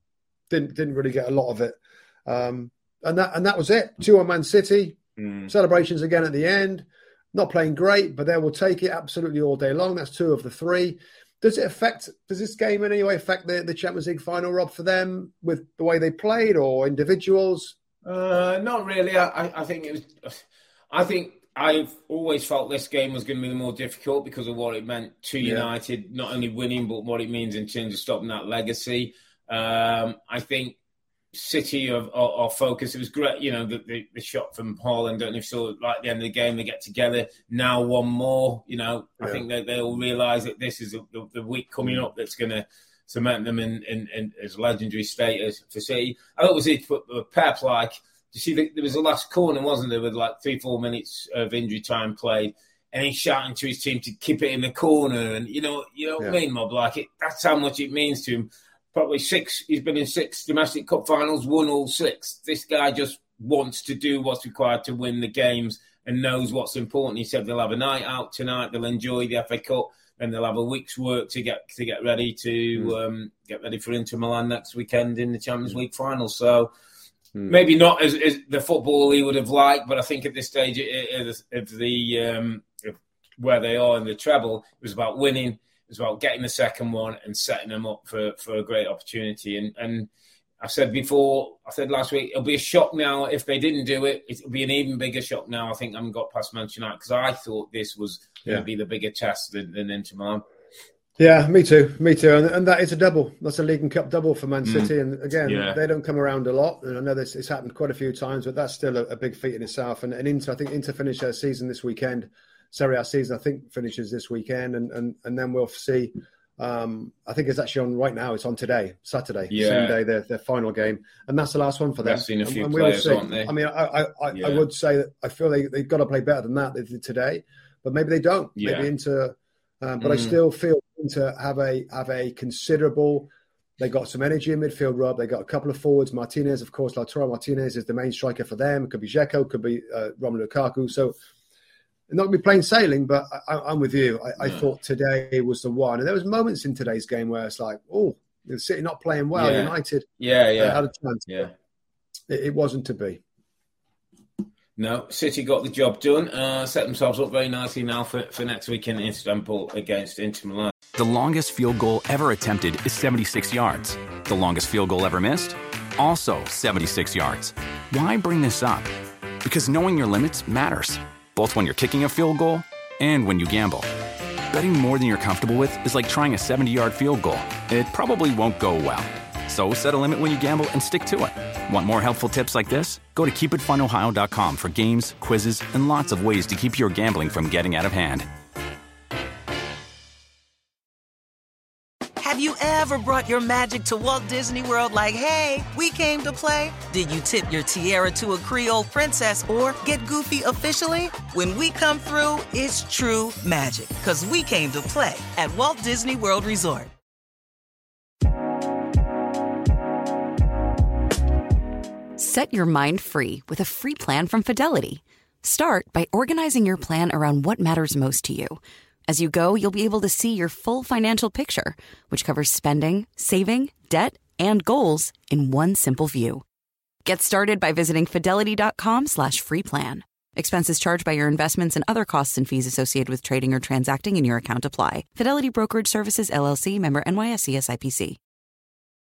Didn't didn't really get a lot of it. Um, and that and that was it. Two on Man City. Mm. Celebrations again at the end. Not playing great, but they will take it absolutely all day long. That's two of the three. Does it affect? Does this game in any way affect the, the Champions League final, Rob, for them with the way they played or individuals? Uh, not really. I, I think it was. I think I've always felt this game was going to be more difficult because of what it meant to United, not only winning, but what it means in terms of stopping that legacy. Um, I think City are, are, focused. It was great, you know, the, the, the shot from Haaland. Don't know if you saw right at the end of the game they get together. Now one more, you know, yeah. I think they, they'll realise that this is the, the, week coming mm. up that's going to cement them in, in, in, as legendary status for City. I thought it was it for Pep, like, you see, the, there was a last corner, wasn't there, with like three, four minutes of injury time played. And he's shouting to his team to keep it in the corner, and you know, you know what yeah. I mean, Mob. Like it, that's how much it means to him probably six. He's been in six domestic cup finals, won all six. This guy just wants to do what's required to win the games and knows what's important. He said they'll have a night out tonight. They'll enjoy the FA Cup, and they'll have a week's work to get to get ready to mm. um, get ready for Inter Milan next weekend in the Champions League final. So. Mm. Maybe not as, as, the football he would have liked, but I think at this stage of the um, where they are in the treble, it was about winning as well, getting the second one and setting them up for, for a great opportunity. And and I said before, I said last week, it'll be a shock now if they didn't do it. It'll be an even bigger shock now. I think I haven't got past Manchester United because I thought this was yeah. going to be the bigger test than, than Inter Milan. Yeah, me too, me too, and, and, that is a double. That's a League and Cup double for Man mm. City, mm. and again, yeah. they don't come around a lot. And I know this it's happened quite a few times, but that's still a, a big feat in itself. And, and Inter, I think Inter finished their season this weekend Serie A season, I think, finishes this weekend, and and, and then we'll see. Um, I think it's actually on right now. It's on today, Saturday, yeah. same day, their, their final game, and that's the last one for them. I've seen a few and, and players, we'll see. I mean, I I, yeah. I, would say that I feel they they've got to play better than that they did today, but maybe they don't. Yeah. Maybe into, um, but mm. I still feel to have a have a considerable. They got some energy in midfield, Rob. They got a couple of forwards. Martinez, of course, Lautaro Martinez is the main striker for them. It could be Dzeko, could be uh, Romelu Lukaku. So not going to be plain sailing, but I, am with you. I, I thought today was the one, and there was moments in today's game where it's like, oh, the City not playing well. Yeah. United, yeah, yeah, uh, had a chance. Yeah, it, it, wasn't to be. No, City got the job done. Uh, set themselves up very nicely now for, for next weekend in Istanbul against Inter Milan. The longest field goal ever attempted is 76 yards. The longest field goal ever missed, also 76 yards. Why bring this up? Because knowing your limits matters, both when you're kicking a field goal and when you gamble. Betting more than you're comfortable with is like trying a 70 yard field goal. It probably won't go well. So set a limit when you gamble and stick to it. Want more helpful tips like this? Go to keepitfunohio.com for games, quizzes, and lots of ways to keep your gambling from getting out of hand. You ever brought your magic to Walt Disney World like, hey, we came to play? Did you tip your tiara to a Creole princess or get goofy officially? When we come through, it's true magic because we came to play at Walt Disney World Resort. Set your mind free with a free plan from Fidelity. Start by organizing your plan around what matters most to you. As you go, you'll be able to see your full financial picture, which covers spending, saving, debt, and goals in one simple view. Get started by visiting fidelity.com slash free plan. Expenses charged by your investments and other costs and fees associated with trading or transacting in your account apply. Fidelity Brokerage Services, LLC, member NYSE SIPC.